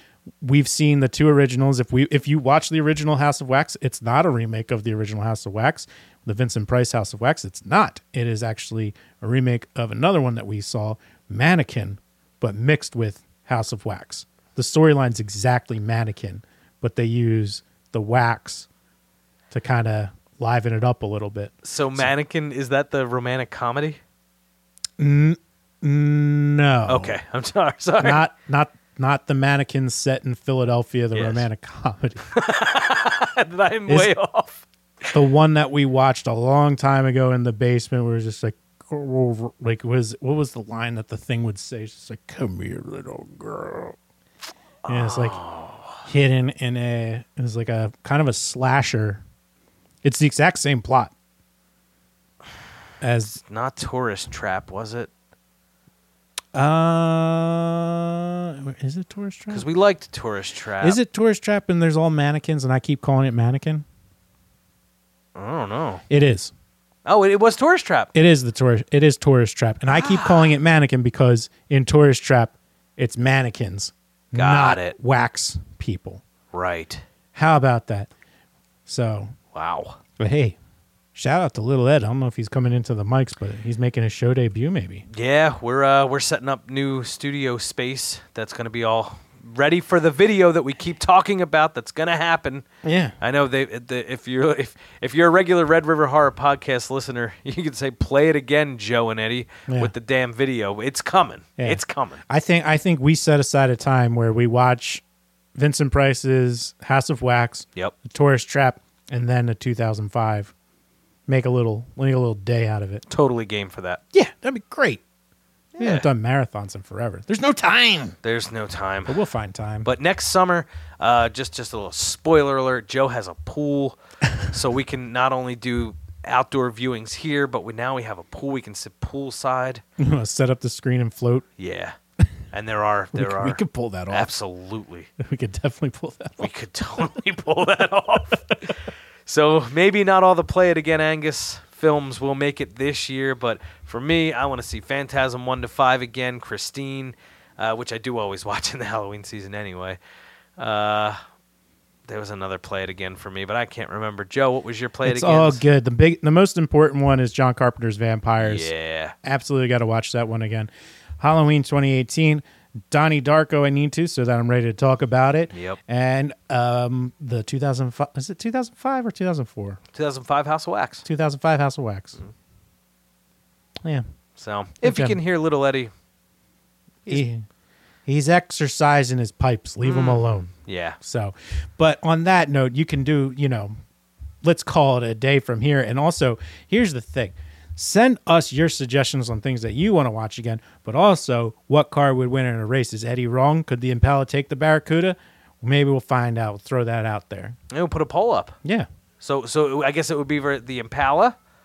we've seen the two originals. If we if you watch the original House of Wax, it's not a remake of the original House of Wax, the Vincent Price House of Wax. It's not. It is actually a remake of another one that we saw, Mannequin, but mixed with House of Wax. The storyline's exactly Mannequin, but they use the wax to kind of liven it up a little bit. So, Mannequin, is that the romantic comedy? No. Okay, I'm sorry. sorry. not not not the mannequin set in Philadelphia, the Yes. romantic comedy. I'm Is- way off. the one that we watched a long time ago in the basement, where it was just like like was what was the line that the thing would say? It's just like, "Come here, little girl," and it's like Oh. hidden in a it was like a kind of a slasher. It's the exact same plot as Not Tourist Trap, was it? uh, is it Tourist Trap? Because we liked Tourist Trap. Is it Tourist Trap and there's all mannequins and I keep calling it mannequin? I don't know. It is. Oh, it, it was Tourist Trap. It is the tourist. It is tourist trap, and I Ah. keep calling it mannequin because in tourist trap, it's mannequins, not Got it. wax people. right. How about that? So, Wow. but hey, shout out to Little Ed. I don't know if he's coming into the mics, but he's making his show debut. Maybe Yeah, we're uh, we're setting up new studio space that's going to be all ready for the video that we keep talking about. That's going to happen. Yeah. I know they. The, if you're if if you're a regular Red River Horror podcast listener, you can say play it again, Joe and Eddie, Yeah. with the damn video. It's coming. Yeah. It's coming. I think I think we set aside a time where we watch Vincent Price's House of Wax, Yep. the Tourist Trap, and then the 2005. Make a little make a little day out of it. Totally game for that. Yeah, that'd be great. We Yeah. haven't done marathons in forever. There's no time, There's no time. but we'll find time. But next summer, uh, just just a little spoiler alert: Joe has a pool, so we can not only do outdoor viewings here, but we now we have a pool. We can sit poolside. You wanna set up the screen and float. Yeah, and there are We there could- are we could pull that off. absolutely We could definitely pull that off. we could totally pull that off. So maybe not all the play it again, Angus films will make it this year, but for me, I want to see Phantasm one to five again, Christine, uh, which I do always watch in the Halloween season anyway. Uh, there was another play it again for me, but I can't remember. Joe, what was your play it's it again? all good. The big, the most important one is John Carpenter's Vampires. Yeah, Absolutely got to watch that one again. Halloween 2018. Donnie Darko, I need to so that I'm ready to talk about it. Yep. And um, the 2005 is it 2005 or 2004? 2005 House of Wax. 2005 House of Wax. Mm-hmm. Yeah. So if you Okay. can hear Little Eddie, He, he's exercising his pipes. Leave him alone. yeah, So, but on that note, you can do, you know, let's call it a day from here. And also, here's the thing send us your suggestions on things that you want to watch again, but also what car would win in a race. Is Eddie wrong? Could the Impala take the Barracuda? Maybe we'll find out. We'll throw that out there. and we'll put a poll up. Yeah. So, so I guess it would be ver- the Impala.